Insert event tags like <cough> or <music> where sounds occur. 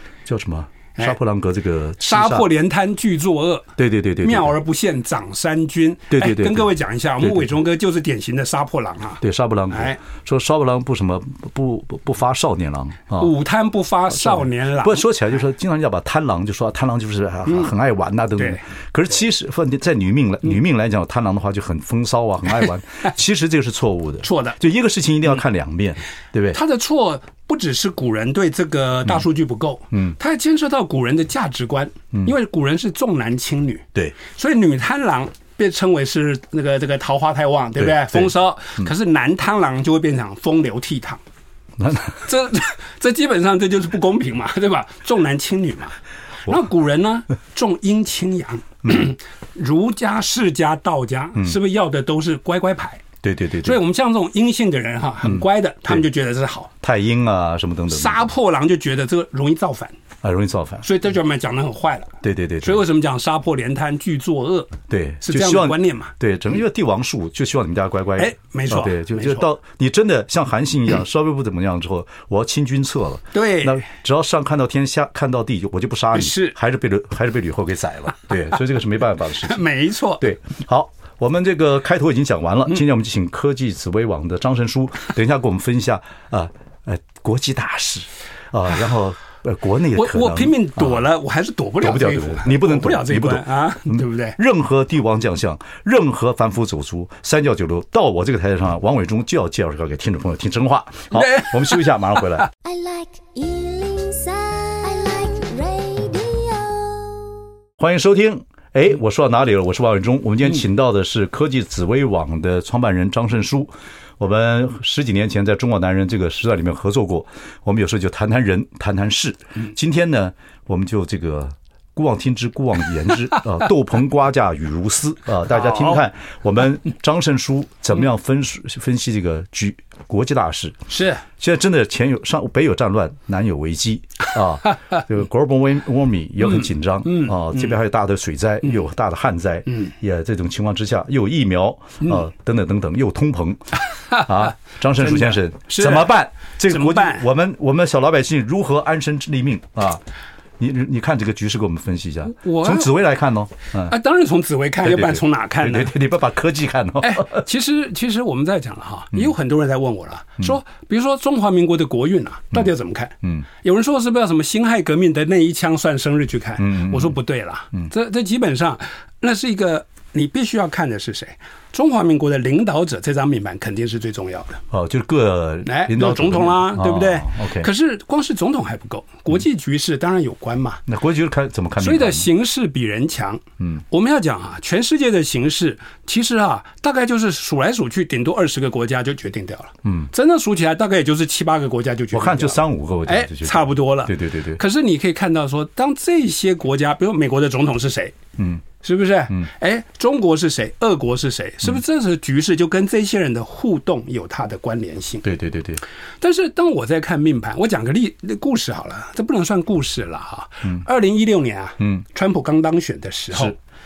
叫什么哎杀破狼格这个杀破狼，连滩俱作恶，对对对对，对妙而不现长山君，对对哎对跟对各位讲一下，我们对对伟忠哥就是典型的杀破狼啊，对杀破狼格哎，说杀破狼不什么不不不发少年郎啊，午贪不发少年郎不。过说起来，就说经常人家把贪狼就说贪狼就是啊很爱玩呐、等等嗯对。嗯可是其实放在女命来女命来讲，贪狼的话就很风骚啊，很爱 <laughs> 玩。其实这个是错误的，错的嗯就一个事情一定要看两面，对不对？他的错不只是古人对这个大数据不够，嗯，他还牵涉到古人的价值观，因为古人是重男轻女，对， <laughs> 所以女贪狼被称为是那个这个桃花太旺，对不对嗯对？风骚，可是男贪狼就会变成风流倜傥，那这 <laughs> 这基本上这就是不公平嘛， <laughs> 对吧？重男轻女嘛。那古人 <laughs> 呢，重阴轻阳， <clears throat> 儒家、释家、道家，是不是要的都是乖乖牌？对对对所对，以，我们像这种阴性的人哈，很乖的，他们就觉得这是好。太阴啊什么等等。杀破狼就觉得这个容易造反，啊，容易造反。所以这就我们讲的很坏了。对对对，对所以为什么讲杀破连滩俱作恶？对是就这样希望的观念嘛？对，整个帝王术就希望你们家乖乖。哎没错啊对，就没就错到你真的像韩信一样，稍微不怎么样之后，我要清君侧了。对那只要上看到天，下看到地，就我就不杀你，是还是被吕还是被吕后给宰了。对，所以这个是没办法的事情。没错，对，好，我们这个开头已经讲完了，嗯今天我们就请科技紫薇网的张神 <laughs> 书，等一下给我们分享啊呃国际大事啊，然后呃国内的我可能啊我拼命躲了，我还是躲不了躲不这掉一对步不对，你不能躲不了这一你不嗯关懂啊，对不对？任何帝王将相，任何凡夫走卒，三教九流，到我这个台阶上，王伟忠就要介绍这个给听众朋友听真话。好，我们休息一下，马上回 <laughs> 来。 I like Ealing Sound. I like radio. 欢迎收听。哎，我说到哪里了？我是王伟忠。我们今天请到的是科技紫薇网的创办人张胜书。我们十几年前在《中国男人》这个时段里面合作过，我们有时候就谈谈人，谈谈事。今天呢，我们就这个姑妄听之，姑妄言之啊，斗篷瓜架雨如丝啊，大家听听看，我们张胜书怎么样分析分析这个局国际大事。是现在真的前有上北有战乱，南有危机 <laughs> 啊，这个 global warming 也很紧张嗯啊，这边还有大的水灾，又有大的旱灾，也这种情况之下，又有疫苗嗯啊，等等等等，又有通 <laughs> 膨啊，张胜树先生是啊怎么办？这个怎么国际办我们我们小老百姓如何安身立命啊？你你你看这个局势，给我们分析一下。我从紫薇来看呢，嗯，啊，当然从紫薇看，对要对不然对从哪看呢对？对对，你不要把科技看哦。哎，其实其实我们在讲了嗯哈，也有很多人在问我了，说比如说中华民国的国运啊，到底要怎么看？嗯，有人说是不是要什么辛亥革命的那一枪算生日去看？嗯，我说不对啦，这这基本上那是一个你必须要看的是谁，中华民国的领导者这张命盘肯定是最重要的。哦，就是各来，领导哎有总统啦，对不对、哦？OK，可是光是总统还不够，国际局势当然有关嘛。那国际局势看怎么看？所以的形势比人强，嗯，我们要讲啊，全世界的形势其实啊，大概就是数来数去，顶多二十个国家就决定掉了，嗯，真正数起来大概也就是七八个国家就决定掉我了看就三五个，我觉得哎就觉，得差不多了。对对对对，可是你可以看到说，当这些国家，比如美国的总统是谁，嗯，嗯是不是？嗯，哎，中国是谁？俄国是谁？是不是这时候局势就跟这些人的互动有它的关联性？对对对对，但是当我在看命盘，我讲个例故事好了，这不能算故事了哈。二零一六年啊，嗯，川普刚当选的时候是，